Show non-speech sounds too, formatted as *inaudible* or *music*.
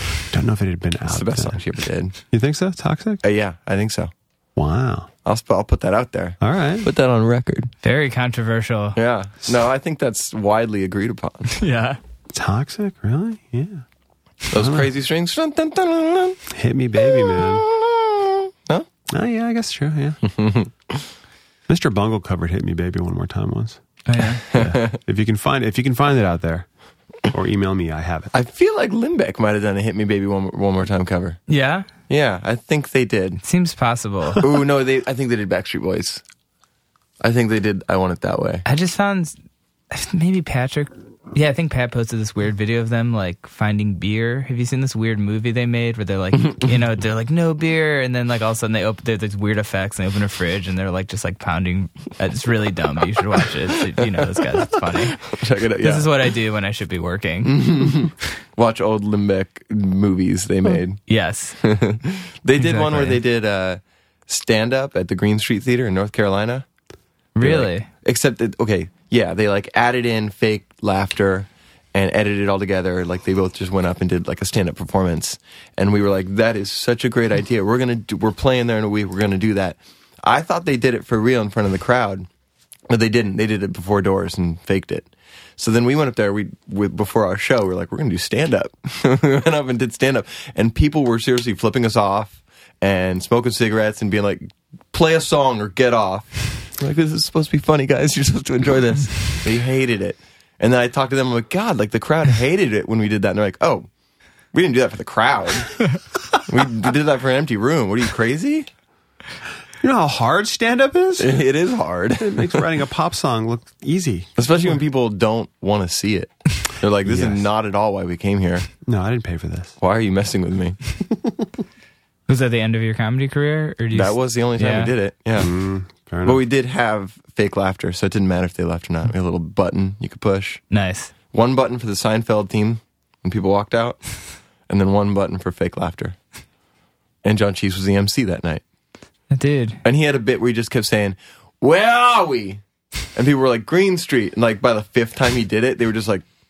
Don't know if it had been out. It's the best then. song she ever did. You think so? Toxic? Uh, yeah, I think so. Wow. I'll, sp- I'll put that out there. All right. Put that on record. Very *laughs* controversial. Yeah. No, I think that's widely agreed upon. Yeah. Toxic? Really? Yeah. Those crazy strings. Dun, dun, dun, dun, dun. Hit me, baby, man. Huh? Oh yeah, I guess true. Yeah. *laughs* Mr. Bungle covered "Hit Me, Baby" one more time once. Oh, yeah. If you can find, if you can find it out there, or email me, I have it. I feel like Limbeck might have done a "Hit Me, Baby, One, More- one More Time" cover. yeah. Yeah, I think they *laughs* did. Seems possible. Ooh, no, they. I think they did Backstreet Boys. I think they did. I want it that way. *laughs* I just found maybe Patrick. Yeah, I think Pat posted this weird video of them like finding beer. Have you seen this weird movie they made where *laughs* they're like, you know, they're like no beer, and then like all of a sudden they open there's these weird effects and they open a fridge and they're like just like pounding. uh, It's really dumb. But you should watch it. It's- you know, this guy's *laughs* it's funny. Check it out. This yeah. Mm. is what I do when I should be working. Watch old Limbeck movies they made. *laughs* Yes. They did one where Exactly. they did uh, stand up at the Green Street Theater in North Carolina. Really? Except that okay, yeah, they like added in fake laughter and edited it all together. Like they both just went up and did like a stand up performance, and we were like, "That is such a great idea. We're gonna do, we're playing there in a week. We're gonna do that." I thought they did it for real in front of the crowd, but they didn't. They did it before doors and faked it. So then we went up there. We, we before our show, we were like, "We're gonna do stand up." *laughs* we went up and did stand up, and people were seriously flipping us off and smoking cigarettes and being like, "Play a song or get off." We're like this is supposed to be funny, guys. *laughs* You're supposed to enjoy this. They hated it. And then I talked to them. I'm like, God, like the crowd hated it when we did that. And they're like, Oh, we didn't do that for the crowd. we did that for an empty room. What are you crazy? *laughs* You know how hard stand up is? It It is hard, makes writing a pop song look easy. especially when people don't want to see it. They're like, This Yes. is not at all why we came here. No, I didn't pay for this. Why are you messing with me? Was that the end of your comedy career, or do you That was the only time Yeah. we did it. Yeah. Fair But we did have fake laughter, so it didn't matter if they laughed or not. We had a little button you could push. nice? One button for the Seinfeld theme when people walked out, and then one button for fake laughter. And John Cheese was the MC that night. Dude, And he had a bit where he just kept saying, Where are we? And people were like, Green Street. And like by the fifth time he did it, they were just like,